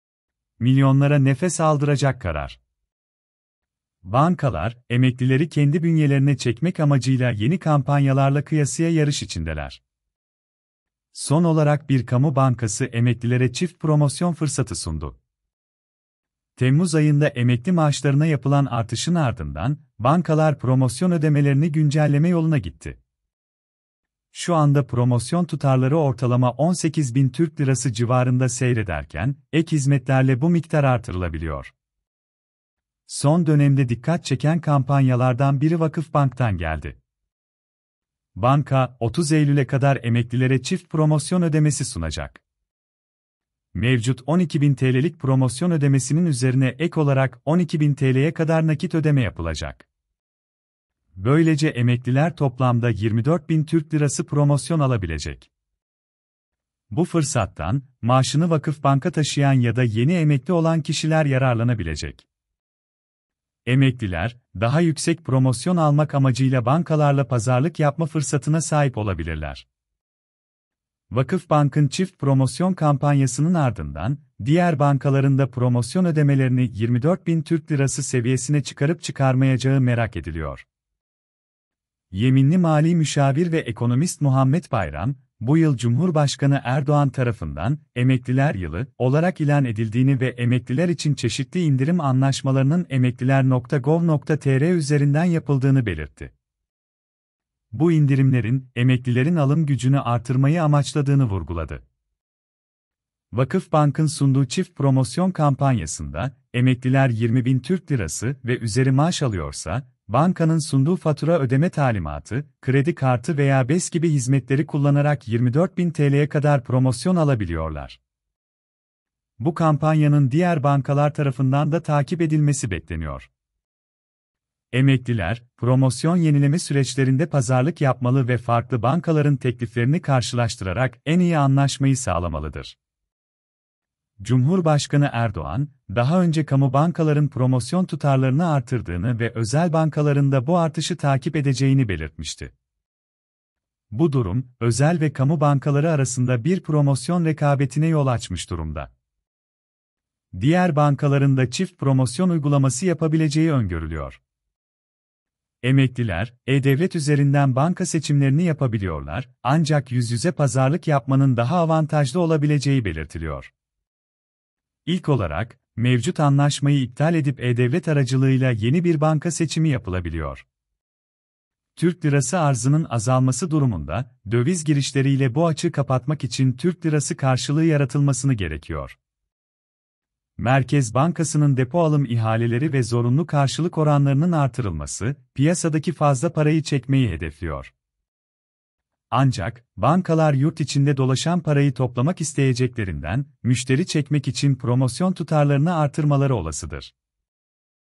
Milyonlara nefes aldıracak karar. Bankalar, emeklileri kendi bünyelerine çekmek amacıyla yeni kampanyalarla kıyasıya yarış içindeler. Son olarak bir kamu bankası emeklilere çift promosyon fırsatı sundu. Temmuz ayında emekli maaşlarına yapılan artışın ardından, bankalar promosyon ödemelerini güncelleme yoluna gitti. Şu anda promosyon tutarları ortalama 18 bin Türk Lirası civarında seyrederken, ek hizmetlerle bu miktar artırılabiliyor. Son dönemde dikkat çeken kampanyalardan biri Vakıfbank'tan geldi. Banka, 30 Eylül'e kadar emeklilere çift promosyon ödemesi sunacak. Mevcut 12.000 TL'lik promosyon ödemesinin üzerine ek olarak 12.000 TL'ye kadar nakit ödeme yapılacak. Böylece emekliler toplamda 24.000 Türk Lirası promosyon alabilecek. Bu fırsattan, maaşını Vakıfbank'a taşıyan ya da yeni emekli olan kişiler yararlanabilecek. Emekliler, daha yüksek promosyon almak amacıyla bankalarla pazarlık yapma fırsatına sahip olabilirler. Vakıfbank'ın çift promosyon kampanyasının ardından, diğer bankaların da promosyon ödemelerini 24 bin Türk Lirası seviyesine çıkarıp çıkarmayacağı merak ediliyor. Yeminli Mali Müşavir ve Ekonomist Muhammed Bayram, bu yıl Cumhurbaşkanı Erdoğan tarafından Emekliler Yılı olarak ilan edildiğini ve emekliler için çeşitli indirim anlaşmalarının emekliler.gov.tr üzerinden yapıldığını belirtti. Bu indirimlerin emeklilerin alım gücünü artırmayı amaçladığını vurguladı. Vakıfbank'ın sunduğu çift promosyon kampanyasında emekliler 20 bin Türk Lirası ve üzeri maaş alıyorsa, bankanın sunduğu fatura ödeme talimatı, kredi kartı veya BES gibi hizmetleri kullanarak 24 bin TL'ye kadar promosyon alabiliyorlar. Bu kampanyanın diğer bankalar tarafından da takip edilmesi bekleniyor. Emekliler, promosyon yenileme süreçlerinde pazarlık yapmalı ve farklı bankaların tekliflerini karşılaştırarak en iyi anlaşmayı sağlamalıdır. Cumhurbaşkanı Erdoğan, daha önce kamu bankaların promosyon tutarlarını artırdığını ve özel bankaların da bu artışı takip edeceğini belirtmişti. Bu durum, özel ve kamu bankaları arasında bir promosyon rekabetine yol açmış durumda. Diğer bankaların da çift promosyon uygulaması yapabileceği öngörülüyor. Emekliler, e-devlet üzerinden banka seçimlerini yapabiliyorlar, ancak yüz yüze pazarlık yapmanın daha avantajlı olabileceği belirtiliyor. İlk olarak, mevcut anlaşmayı iptal edip e-devlet aracılığıyla yeni bir banka seçimi yapılabiliyor. Türk lirası arzının azalması durumunda, döviz girişleriyle bu açığı kapatmak için Türk lirası karşılığı yaratılmasını gerekiyor. Merkez Bankası'nın depo alım ihaleleri ve zorunlu karşılık oranlarının artırılması, piyasadaki fazla parayı çekmeyi hedefliyor. Ancak, bankalar yurt içinde dolaşan parayı toplamak isteyeceklerinden, müşteri çekmek için promosyon tutarlarını artırmaları olasıdır.